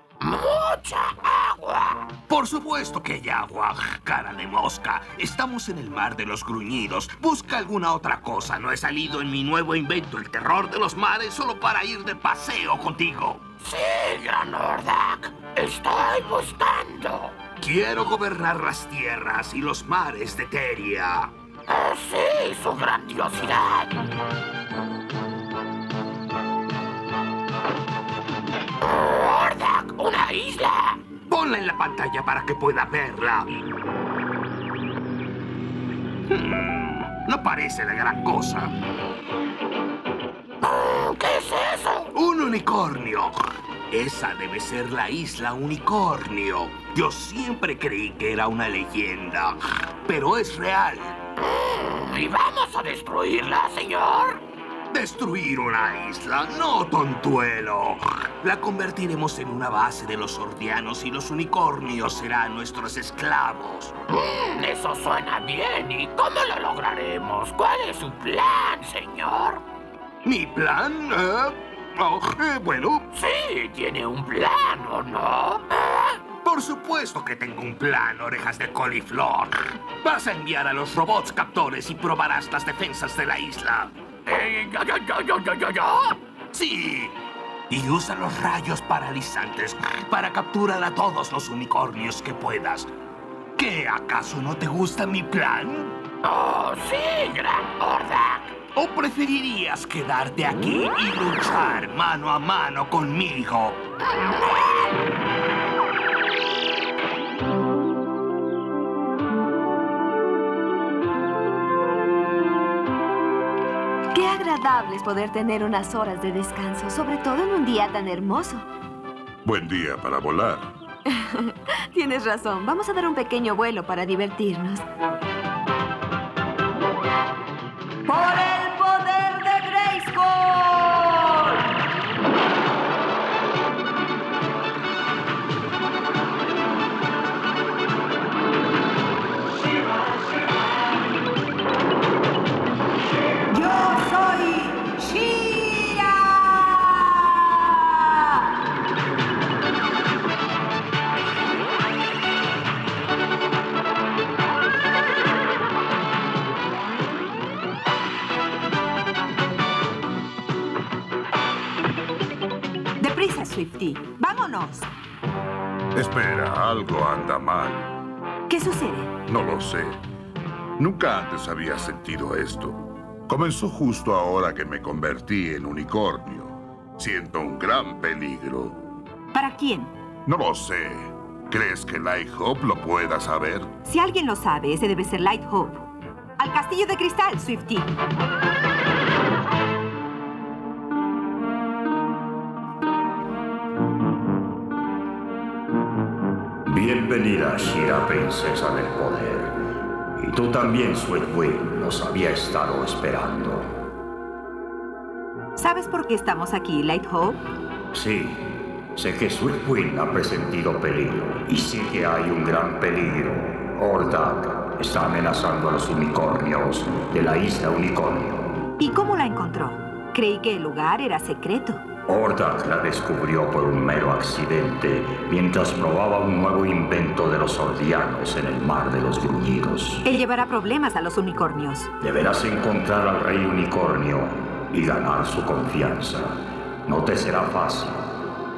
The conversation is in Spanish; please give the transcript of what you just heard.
¡Mucha agua! Por supuesto que hay agua, cara de mosca. Estamos en el mar de los gruñidos. Busca alguna otra cosa. No he salido en mi nuevo invento, el terror de los mares, solo para ir de paseo contigo. Sí, Granordak. Estoy buscando. Quiero gobernar las tierras y los mares de Teria. Oh, sí, su grandiosidad. Ordak, una isla. Ponla en la pantalla para que pueda verla. Hmm, no parece la gran cosa. ¿Qué es eso? Un unicornio. Esa debe ser la isla unicornio. Yo siempre creí que era una leyenda, pero es real. ¿Y vamos a destruirla, señor? Destruir una isla, no tontuelo. La convertiremos en una base de los ordianos y los unicornios serán nuestros esclavos. Mm, eso suena bien. ¿Y cómo lo lograremos? ¿Cuál es su plan, señor? ¿Mi plan? Eh, oh, eh, bueno, Sí, tiene un plan, ¿o no? Por supuesto que tengo un plan, orejas de coliflor. Vas a enviar a los robots captores y probarás las defensas de la isla. Eh, yo, yo, yo. Sí. Y usa los rayos paralizantes para capturar a todos los unicornios que puedas. ¿Qué acaso no te gusta mi plan? Oh, sí, Gran Ordak. ¿O preferirías quedarte aquí y luchar mano a mano conmigo? Qué agradable es poder tener unas horas de descanso, sobre todo en un día tan hermoso. Buen día para volar. Tienes razón, vamos a dar un pequeño vuelo para divertirnos. Swifty. Vámonos. Espera, algo anda mal. ¿Qué sucede? No lo sé. Nunca antes había sentido esto. Comenzó justo ahora que me convertí en unicornio. Siento un gran peligro. ¿Para quién? No lo sé. ¿Crees que Light Hope lo pueda saber? Si alguien lo sabe, ese debe ser Light Hope. Al castillo de cristal, Swifty. Bienvenida, Shira, princesa del poder. Y tú también, Sweetwing, nos había estado esperando. ¿Sabes por qué estamos aquí, Light Hope? Sí, sé que Sweetwing ha presentido peligro. Y sí que hay un gran peligro. Ordak está amenazando a los unicornios de la isla Unicornio. ¿Y cómo la encontró? Creí que el lugar era secreto. Ordak la descubrió por un mero accidente mientras probaba un nuevo invento de los ordianos en el mar de los gruñidos. Él llevará problemas a los unicornios. Deberás encontrar al rey unicornio y ganar su confianza. No te será fácil.